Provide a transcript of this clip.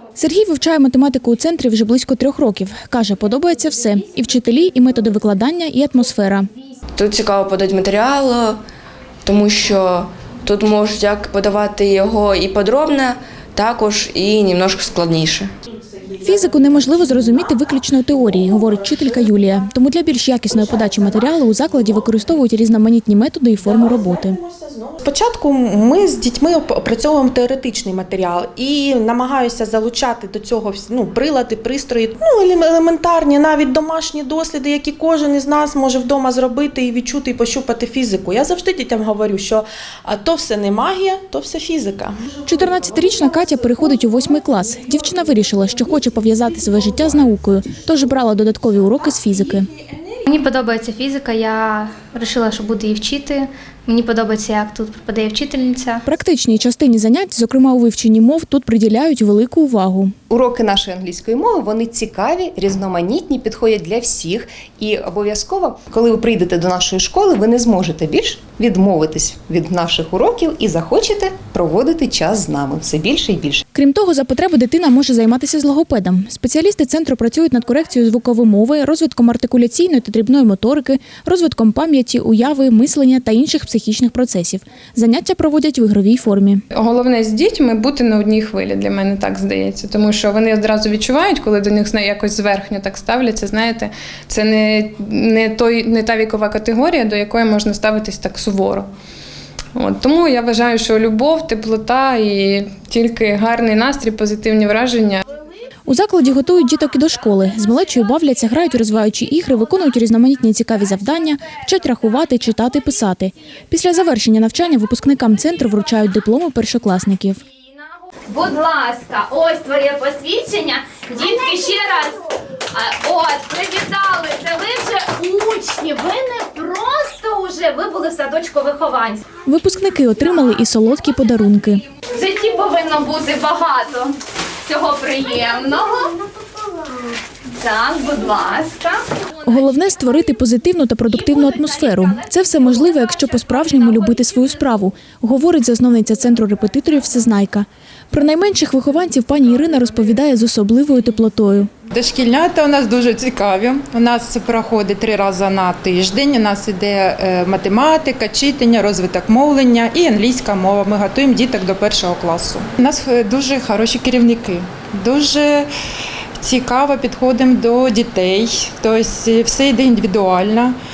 Сергій вивчає математику у центрі вже близько трьох років. Каже, подобається все – і вчителі, і методи викладання, і атмосфера. Тут цікаво подати матеріал, тому що тут можуть як подавати його і подробно, також і немножко складніше. Фізику неможливо зрозуміти виключно теорії, говорить вчителька Юлія. Тому для більш якісної подачі матеріалу у закладі використовують різноманітні методи і форми роботи. Спочатку ми з дітьми опрацьовуємо теоретичний матеріал і намагаюся залучати до цього всі- ну, прилади, пристрої, ну елементарні, навіть домашні досліди, які кожен із нас може вдома зробити і відчути і пощупати фізику. Я завжди дітям говорю, що то все не магія, то все фізика. 14-річна Катя переходить у восьмий клас. Дівчина вирішила, що хоче пов'язати своє життя з наукою, тож брала додаткові уроки з фізики. Мені подобається фізика, я вирішила, що буду її вчити. Мені подобається, як тут преподає вчительниця. Практичній частині занять, зокрема у вивченні мов, тут приділяють велику увагу. Уроки нашої англійської мови вони цікаві, різноманітні, підходять для всіх. І обов'язково, коли ви прийдете до нашої школи, ви не зможете більш відмовитись від наших уроків і захочете проводити час з нами все більше і більше. Крім того, за потреби дитина може займатися з логопедом. Спеціалісти центру працюють над корекцією звукової мови, розвитком артикуляційної та дрібної моторики, розвитком пам'яті, уяви, мислення та інших психічних процесів. Заняття проводять в ігровій формі. Головне з дітьми бути на одній хвилі. Для мене так здається, тому що вони одразу відчувають, коли до них якось зверхньо так ставляться. Знаєте, це не, не той, не та вікова категорія, до якої можна ставитись так суворо. От, тому я вважаю, що любов, теплота і тільки гарний настрій, позитивні враження. У закладі готують діток і до школи. З малечою бавляться, грають у розвиваючі ігри, виконують різноманітні цікаві завдання, вчать рахувати, читати, писати. Після завершення навчання випускникам центру вручають дипломи першокласників. Будь ласка, ось твоє посвідчення. Дітки ще раз. От, привітали. Це ви вже учні. Ви не просто уже ви були в садочку вихованців. Випускники отримали і солодкі подарунки. В житті повинно бути багато цього приємного. Так, будь ласка. Головне створити позитивну та продуктивну атмосферу. Це все можливо, якщо по-справжньому любити свою справу, говорить засновниця центру репетиторів Всезнайка. Про найменших вихованців пані Ірина розповідає з особливою теплотою. Дошкільнята у нас дуже цікаві. У нас проходить три рази на тиждень. У нас іде е, математика, читання, розвиток мовлення і англійська мова. Ми готуємо діток до першого класу. У нас е, дуже хороші керівники, дуже цікаво підходимо до дітей. Тобто е, все йде індивідуально.